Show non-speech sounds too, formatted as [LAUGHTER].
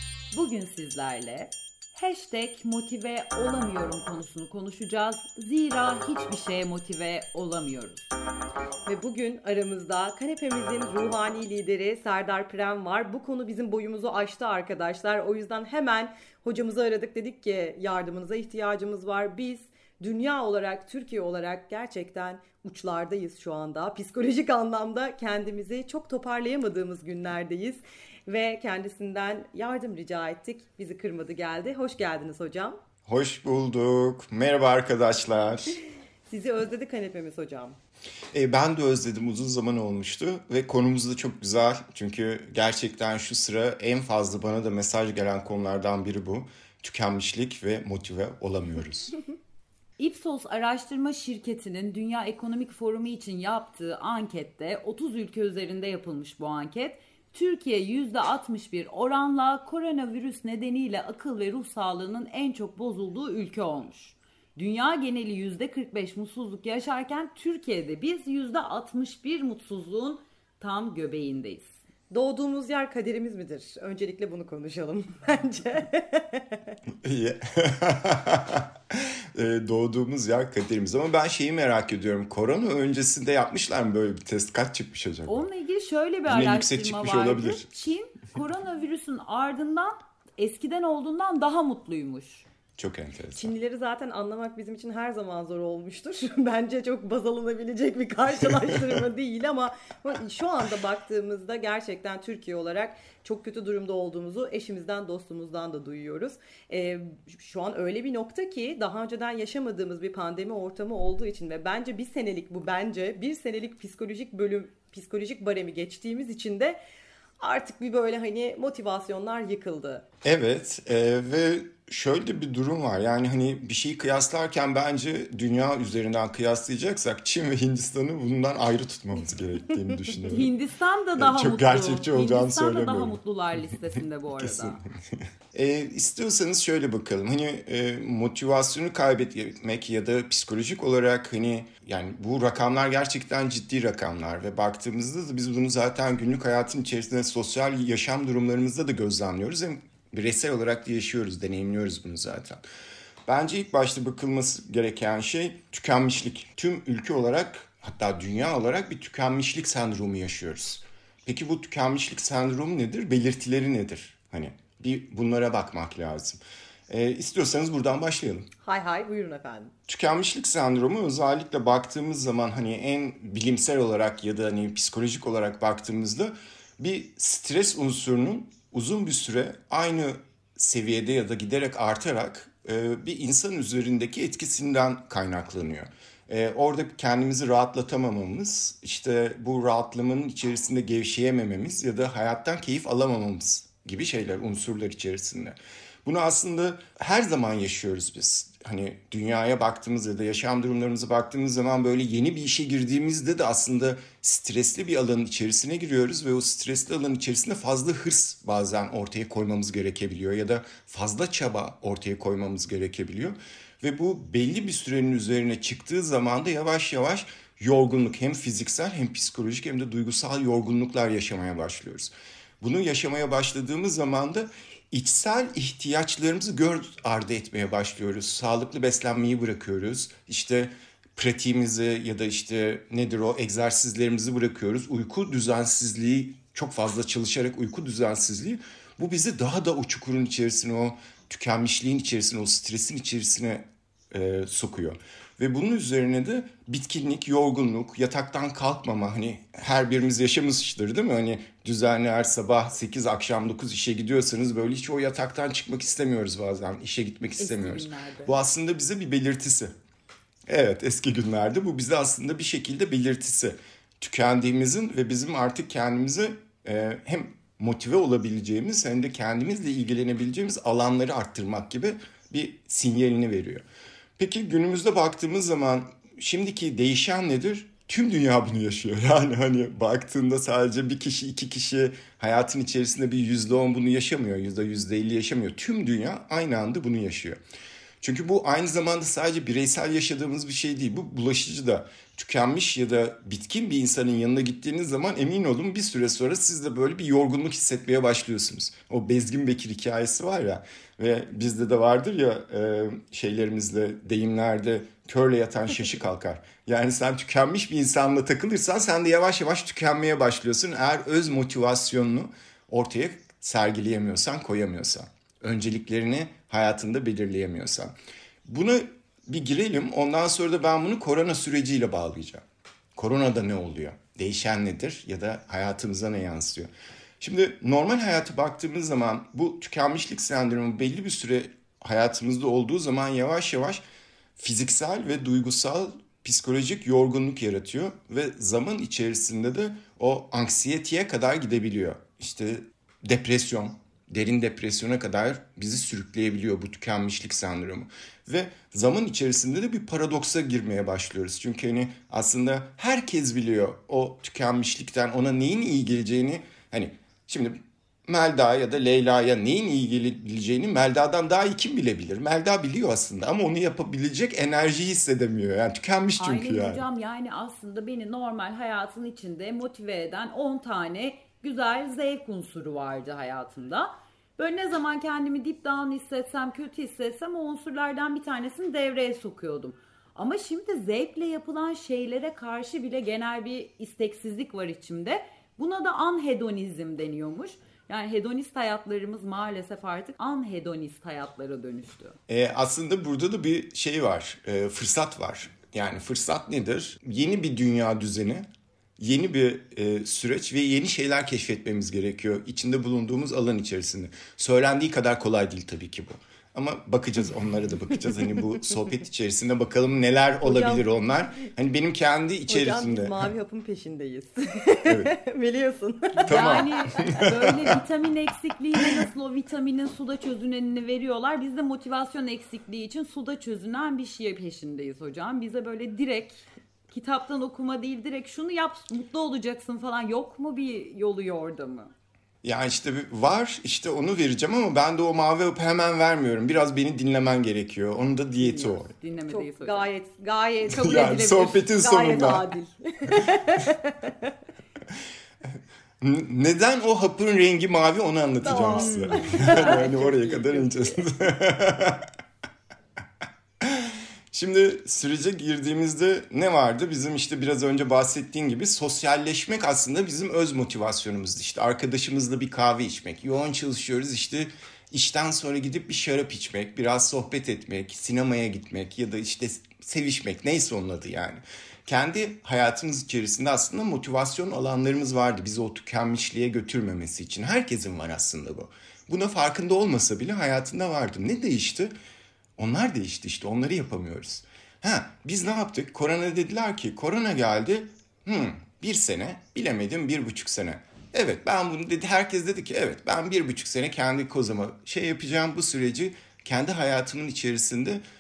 Bugün sizlerle hashtag motive olamıyorum konusunu konuşacağız. Zira hiçbir şeye motive olamıyoruz. Ve bugün aramızda kanepemizin ruhani lideri Serdar Prem var. Bu konu bizim boyumuzu aştı arkadaşlar. O yüzden hemen hocamızı aradık dedik ki yardımınıza ihtiyacımız var. Biz dünya olarak, Türkiye olarak gerçekten uçlardayız şu anda. Psikolojik anlamda kendimizi çok toparlayamadığımız günlerdeyiz ve kendisinden yardım rica ettik. Bizi kırmadı geldi. Hoş geldiniz hocam. Hoş bulduk. Merhaba arkadaşlar. [LAUGHS] Sizi özledik kanepemiz hocam. E, ben de özledim uzun zaman olmuştu ve konumuz da çok güzel. Çünkü gerçekten şu sıra en fazla bana da mesaj gelen konulardan biri bu. Tükenmişlik ve motive olamıyoruz. [LAUGHS] Ipsos araştırma şirketinin Dünya Ekonomik Forumu için yaptığı ankette 30 ülke üzerinde yapılmış bu anket. Türkiye %61 oranla koronavirüs nedeniyle akıl ve ruh sağlığının en çok bozulduğu ülke olmuş. Dünya geneli %45 mutsuzluk yaşarken Türkiye'de biz %61 mutsuzluğun tam göbeğindeyiz. Doğduğumuz yer kaderimiz midir? Öncelikle bunu konuşalım [LAUGHS] bence. İyi. [LAUGHS] Doğduğumuz yer kaderimiz ama ben şeyi merak ediyorum. Korona öncesinde yapmışlar mı böyle bir test? Kaç çıkmış acaba? Onunla ilgili şöyle bir Yine araştırma yüksek çıkmış vardı. olabilir. Çin koronavirüsün ardından eskiden olduğundan daha mutluymuş. Çok enteresan. Çinlileri zaten anlamak bizim için her zaman zor olmuştur. [LAUGHS] Bence çok baz alınabilecek bir karşılaştırma [LAUGHS] değil ama şu anda baktığımızda gerçekten Türkiye olarak çok kötü durumda olduğumuzu eşimizden dostumuzdan da duyuyoruz. Ee, şu an öyle bir nokta ki daha önceden yaşamadığımız bir pandemi ortamı olduğu için ve bence bir senelik bu bence bir senelik psikolojik bölüm psikolojik baremi geçtiğimiz için de artık bir böyle hani motivasyonlar yıkıldı. Evet e, ve şöyle bir durum var. Yani hani bir şeyi kıyaslarken bence dünya üzerinden kıyaslayacaksak Çin ve Hindistan'ı bundan ayrı tutmamız gerektiğini [LAUGHS] düşünüyorum. Hindistan da daha Çok mutlu. gerçekçi olacağını Hindistan söylemiyorum. da daha mutlular listesinde bu [LAUGHS] arada. e, istiyorsanız şöyle bakalım. Hani e, motivasyonu kaybetmek ya da psikolojik olarak hani yani bu rakamlar gerçekten ciddi rakamlar ve baktığımızda da biz bunu zaten günlük hayatın içerisinde sosyal yaşam durumlarımızda da gözlemliyoruz. Hem bireysel olarak da yaşıyoruz, deneyimliyoruz bunu zaten. Bence ilk başta bakılması gereken şey tükenmişlik. Tüm ülke olarak hatta dünya olarak bir tükenmişlik sendromu yaşıyoruz. Peki bu tükenmişlik sendromu nedir? Belirtileri nedir? Hani bir bunlara bakmak lazım. E, istiyorsanız buradan başlayalım. Hay hay buyurun efendim. Tükenmişlik sendromu özellikle baktığımız zaman hani en bilimsel olarak ya da hani psikolojik olarak baktığımızda bir stres unsurunun uzun bir süre aynı seviyede ya da giderek artarak e, bir insan üzerindeki etkisinden kaynaklanıyor. E, orada kendimizi rahatlatamamamız, işte bu rahatlamanın içerisinde gevşeyemememiz ya da hayattan keyif alamamamız gibi şeyler, unsurlar içerisinde. Bunu aslında her zaman yaşıyoruz biz. Hani dünyaya baktığımız ya da yaşam durumlarımıza baktığımız zaman böyle yeni bir işe girdiğimizde de aslında stresli bir alanın içerisine giriyoruz ve o stresli alanın içerisinde fazla hırs bazen ortaya koymamız gerekebiliyor ya da fazla çaba ortaya koymamız gerekebiliyor. Ve bu belli bir sürenin üzerine çıktığı zaman da yavaş yavaş yorgunluk hem fiziksel hem psikolojik hem de duygusal yorgunluklar yaşamaya başlıyoruz. Bunu yaşamaya başladığımız zaman da içsel ihtiyaçlarımızı göz ardı etmeye başlıyoruz. Sağlıklı beslenmeyi bırakıyoruz. İşte pratiğimizi ya da işte nedir o egzersizlerimizi bırakıyoruz. Uyku düzensizliği çok fazla çalışarak uyku düzensizliği bu bizi daha da o çukurun içerisine o tükenmişliğin içerisine o stresin içerisine e, sokuyor. Ve bunun üzerine de bitkinlik, yorgunluk, yataktan kalkmama hani her birimiz yaşamıştır değil mi? Hani düzenli her sabah 8 akşam 9 işe gidiyorsanız böyle hiç o yataktan çıkmak istemiyoruz bazen. işe gitmek istemiyoruz. Bu aslında bize bir belirtisi. Evet eski günlerde bu bize aslında bir şekilde belirtisi. Tükendiğimizin ve bizim artık kendimizi e, hem motive olabileceğimiz hem de kendimizle ilgilenebileceğimiz alanları arttırmak gibi bir sinyalini veriyor. Peki günümüzde baktığımız zaman şimdiki değişen nedir? Tüm dünya bunu yaşıyor. [LAUGHS] Yani hani baktığında sadece bir kişi iki kişi hayatın içerisinde bir yüzde on bunu yaşamıyor. Yüzde yüzde elli yaşamıyor. Tüm dünya aynı anda bunu yaşıyor. Çünkü bu aynı zamanda sadece bireysel yaşadığımız bir şey değil. Bu bulaşıcı da tükenmiş ya da bitkin bir insanın yanına gittiğiniz zaman emin olun bir süre sonra siz de böyle bir yorgunluk hissetmeye başlıyorsunuz. O Bezgin Bekir hikayesi var ya ve bizde de vardır ya e, şeylerimizde deyimlerde körle yatan şaşı kalkar. Yani sen tükenmiş bir insanla takılırsan sen de yavaş yavaş tükenmeye başlıyorsun. Eğer öz motivasyonunu ortaya sergileyemiyorsan, koyamıyorsan, önceliklerini hayatında belirleyemiyorsan. Bunu bir girelim. Ondan sonra da ben bunu korona süreciyle bağlayacağım. Koronada ne oluyor? Değişen nedir ya da hayatımıza ne yansıyor? Şimdi normal hayatı baktığımız zaman bu tükenmişlik sendromu belli bir süre hayatımızda olduğu zaman yavaş yavaş fiziksel ve duygusal psikolojik yorgunluk yaratıyor ve zaman içerisinde de o anksiyeteye kadar gidebiliyor. İşte depresyon, derin depresyona kadar bizi sürükleyebiliyor bu tükenmişlik sendromu. Ve zaman içerisinde de bir paradoksa girmeye başlıyoruz. Çünkü hani aslında herkes biliyor o tükenmişlikten ona neyin iyi geleceğini. Hani şimdi Melda ya da Leyla'ya neyin iyi gelebileceğini Melda'dan daha iyi kim bilebilir? Melda biliyor aslında ama onu yapabilecek enerjiyi hissedemiyor. Yani tükenmiş çünkü Aynen yani. hocam yani aslında beni normal hayatın içinde motive eden 10 tane güzel zevk unsuru vardı hayatımda. Böyle ne zaman kendimi deep down hissetsem, kötü hissetsem o unsurlardan bir tanesini devreye sokuyordum. Ama şimdi zevkle yapılan şeylere karşı bile genel bir isteksizlik var içimde. Buna da anhedonizm deniyormuş. Yani hedonist hayatlarımız maalesef artık anhedonist hayatlara dönüştü. E, aslında burada da bir şey var, e, fırsat var. Yani fırsat nedir? Yeni bir dünya düzeni, yeni bir e, süreç ve yeni şeyler keşfetmemiz gerekiyor içinde bulunduğumuz alan içerisinde. Söylendiği kadar kolay değil tabii ki bu. Ama bakacağız onlara da bakacağız. Hani bu [LAUGHS] sohbet içerisinde bakalım neler olabilir onlar. Hani benim kendi içerisinde. Hocam mavi hapın peşindeyiz. [LAUGHS] Evet. [LAUGHS] Biliyorsun. Tamam. Yani böyle vitamin eksikliğine nasıl o vitaminin suda çözünenini veriyorlar. Biz de motivasyon eksikliği için suda çözünen bir şey peşindeyiz hocam. Bize böyle direkt kitaptan okuma değil direkt şunu yap mutlu olacaksın falan yok mu bir yolu yordamı? Ya işte bir- var işte onu vereceğim ama ben de o mavi hapı hemen vermiyorum. Biraz beni dinlemen gerekiyor. Onun da diyeti o. Dinlemedeyiz Çok gayet gayet [LAUGHS] Kabul Yani edilebilir. sohbetin gayet sonunda. adil. [LAUGHS] Neden o hapın rengi mavi onu anlatacağım Tamam. size. [LAUGHS] yani oraya kadar ineceğiz. Şimdi sürece girdiğimizde ne vardı? Bizim işte biraz önce bahsettiğim gibi sosyalleşmek aslında bizim öz motivasyonumuzdu. İşte arkadaşımızla bir kahve içmek, yoğun çalışıyoruz işte işten sonra gidip bir şarap içmek, biraz sohbet etmek, sinemaya gitmek ya da işte sevişmek neyse onun adı yani. Kendi hayatımız içerisinde aslında motivasyon alanlarımız vardı bizi o tükenmişliğe götürmemesi için. Herkesin var aslında bu. Buna farkında olmasa bile hayatında vardı. Ne değişti? Onlar değişti işte onları yapamıyoruz. Ha biz ne yaptık? Korona dediler ki korona geldi. Hmm, bir sene bilemedim bir buçuk sene. Evet ben bunu dedi herkes dedi ki evet ben bir buçuk sene kendi kozama şey yapacağım bu süreci kendi hayatımın içerisinde